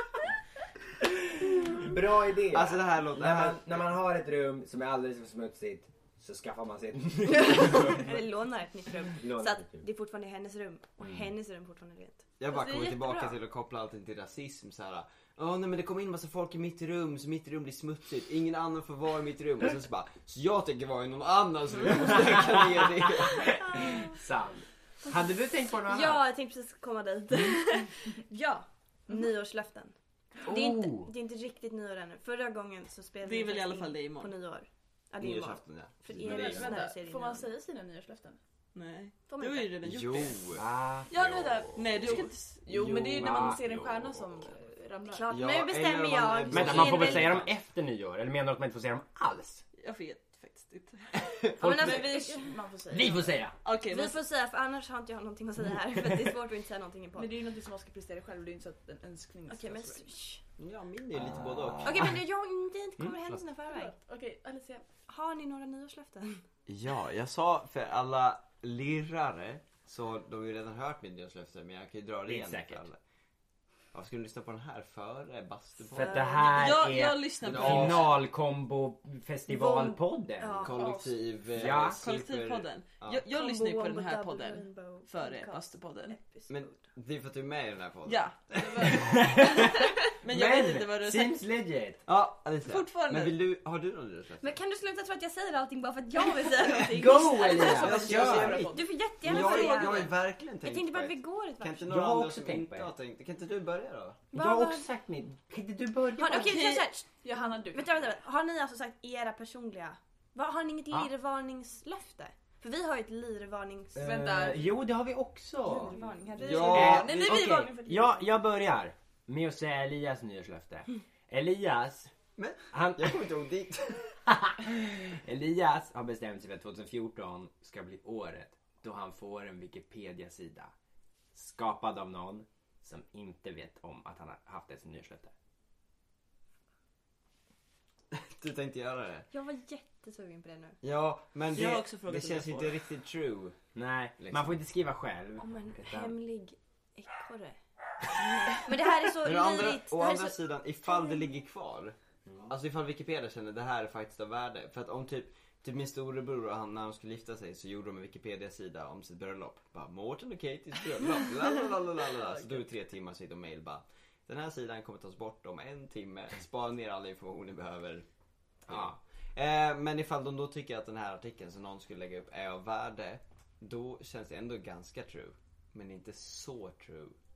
Bra idé! Alltså det här låter... det när, här- man, när man har ett rum som är alldeles för smutsigt så skaffar man sig ett Eller lånar ett nytt rum. Lånar Så att ett nytt rum. det är fortfarande hennes rum. Och hennes rum fortfarande är rent. Jag bara Fast det är kommer tillbaka jättebra. till att koppla allting till rasism så här. Åh nej men det kommer in massa folk i mitt rum så mitt rum blir smutsigt. Ingen annan får vara i mitt rum. Och sen så bara, så jag tänker vara i någon annans rum och stöka ner det. sand. Hade du tänkt på något annat? Ja, jag tänkte precis komma dit. ja, nyårslöften. Det är, inte, det är inte riktigt nyår ännu. Förra gången så spelade Det är vi väl i alla faktiskt fall det in På imorgon. nyår. Ja, det är imorgon. Nyårsafton ja. För Men er det är- lyssnare så är det Får man innan. säga sina nyårslöften? Nej. Får man Du har ju inte? redan gjort Jo. det. Ah, Ja, nu där. Nej, Du du- ska inte... s- Jo, men det är ju när Jo, man ser en jo. stjärna som eh, ramlar. Klart, Ja, nu bestämmer eller man- jag. Vänta, Så man är får det väl väl- säga dem efter nyår? Eller menar du att man inte får säga dem alls? Jag vet faktiskt inte. Ja, men Folk- alltså, vi, Man får säga. Vi får säga! vi Okej, men får säga för annars har inte jag någonting att säga här. För att det är Alltså, svårt att inte säga någonting i Men podden. det är ju någonting som man ska prestera själv, det är inte så att en önskning ska Okej men slå in. shh. Ja min är lite både och. Okej men det- jag det kommer Mm, händelserna alltså. i förväg. Förlåt. Okej, Alicia. Har ni några nyårslöften? Ja, jag sa för alla lirrare så de har ju redan hört mitt nyårslöfte men jag kan ju dra det Det är igen. för säkert. alla. Varför skulle du lyssna på den här före För bastupodden? att det här jag, är jag lyssnar på Ja. finalkombo-festivalpodden. Ja. Kollektiv... eh, Ja. super- kollektivpodden. Ja. Jag, jag lyssnar ju på den här Combo Double podden Rainbow före Podcast bastupodden. Episode. Men det är för att du är med i den här podden. Ja. Men jag vet inte vad du har sagt. seems legit! Ja, Alicia. Fortfarande. Men vill du, har du någon nyårslöfte? Men kan du sluta tro att jag säger allting bara för att jag vill säga någonting? Go Elia! Jag kör! mitt. Du får Men jättegärna jag, säga. jag, Jag, jag har verkligen tänkt tänkte bara på att vi ett. går ett Kan varv. inte Jag någon har annan också som tänkt inte på ett. har tänkt Kan inte du börja då? Jag Vad- har vad- också sagt mitt. Kan inte du börja? Har, okej, Okej. så här, Johanna, du. vänta, vänta, vänta. Har ni alltså sagt era personliga? Vad, har ni inget Ah. Ja. lirrvarningslöfte? För vi har ju ett lirrvarnings... Eh, vänta. Jo, det har vi också. Lirrvarning. hade vi? Ja. Eh, Nej, nej, vi okej. varning för- ja, jag börjar med att säga Elias nyårslöfte. Elias, Men- han, Jag kommer inte ihåg dit. Elias har bestämt sig för att 2014 ska bli året då han får en Wikipedia-sida skapad av någon som inte vet om att han har haft ett nyårslöfte. Du tänkte göra det? Jag var jättesugen på det nu. Ja, men det, Jag har också frågat det om jag känns inte får. riktigt true. Nej, Liksom. man får inte skriva själv. Om en utan- hemlig ekorre. Men det här är så Men å andra, lirigt. Det å här är andra så... sidan, ifall det ligger kvar. Alltså ifall Wikipedia känner det här är faktiskt av värde. För att om typ, typ min storebror och han när de skulle gifta sig så gjorde de en Wikipedia-sida om sitt bröllop. Bara Mårten och Katies bröllop. Lalalala. Så då är det tre timmar sitt och mail bara. Den här sidan kommer tas bort om en timme. Spara ner all information ni behöver. Ja. Eh, men ifall de då tycker att den här artikeln som någon skulle lägga upp är av värde. Då känns det ändå ganska true. Men inte så true.